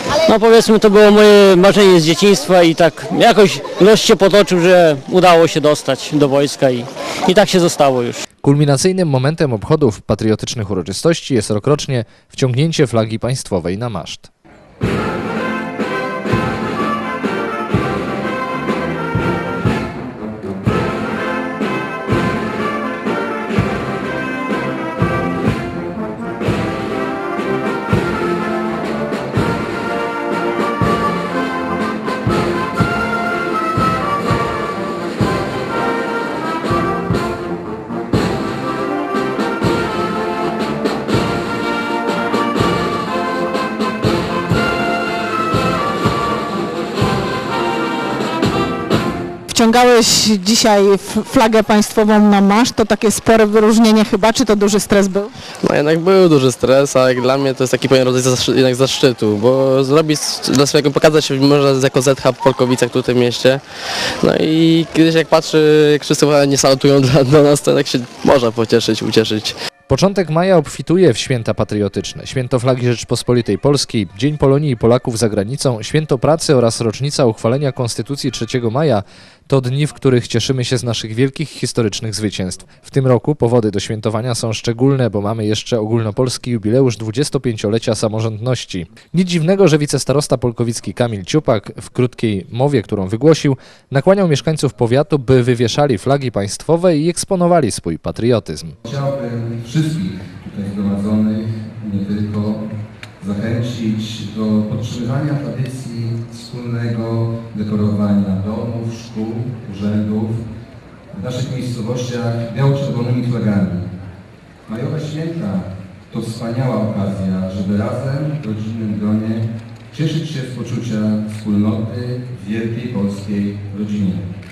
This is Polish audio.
No powiedzmy to było moje marzenie z dzieciństwa i tak jakoś los się potoczył, że udało się dostać do wojska i, i tak się zostało już. Kulminacyjnym momentem obchodów patriotycznych uroczystości jest rokrocznie wciągnięcie flagi państwowej na maszt. Wciągałeś dzisiaj flagę państwową na masz, to takie spore wyróżnienie chyba, czy to duży stres był? No jednak był duży stres, a jak dla mnie to jest taki pewien rodzaj zaszczy- jednak zaszczytu, bo zrobić dla swojego, pokazać się można jako ZH w Polkowicach tu w mieście. No i kiedyś jak patrzy, jak wszyscy nie salutują dla, do nas, to tak się można pocieszyć, ucieszyć. Początek maja obfituje w święta patriotyczne. Święto Flagi Rzeczpospolitej Polskiej, Dzień Polonii i Polaków za granicą, Święto Pracy oraz rocznica uchwalenia Konstytucji 3 maja to dni, w których cieszymy się z naszych wielkich historycznych zwycięstw. W tym roku powody do świętowania są szczególne, bo mamy jeszcze ogólnopolski jubileusz 25-lecia samorządności. Nic dziwnego, że wicestarosta polkowicki Kamil Ciupak w krótkiej mowie, którą wygłosił, nakłaniał mieszkańców powiatu, by wywieszali flagi państwowe i eksponowali swój patriotyzm. Chciałbym wszystkich tutaj zgromadzonych nie tylko zachęcić do podtrzymywania tradycji wspólnego dekorowania domów, szkół, urzędów w naszych miejscowościach biało-czerwonymi flagami. Majowe święta to wspaniała okazja, żeby razem w rodzinnym gronie cieszyć się z poczucia wspólnoty w wielkiej polskiej rodzinie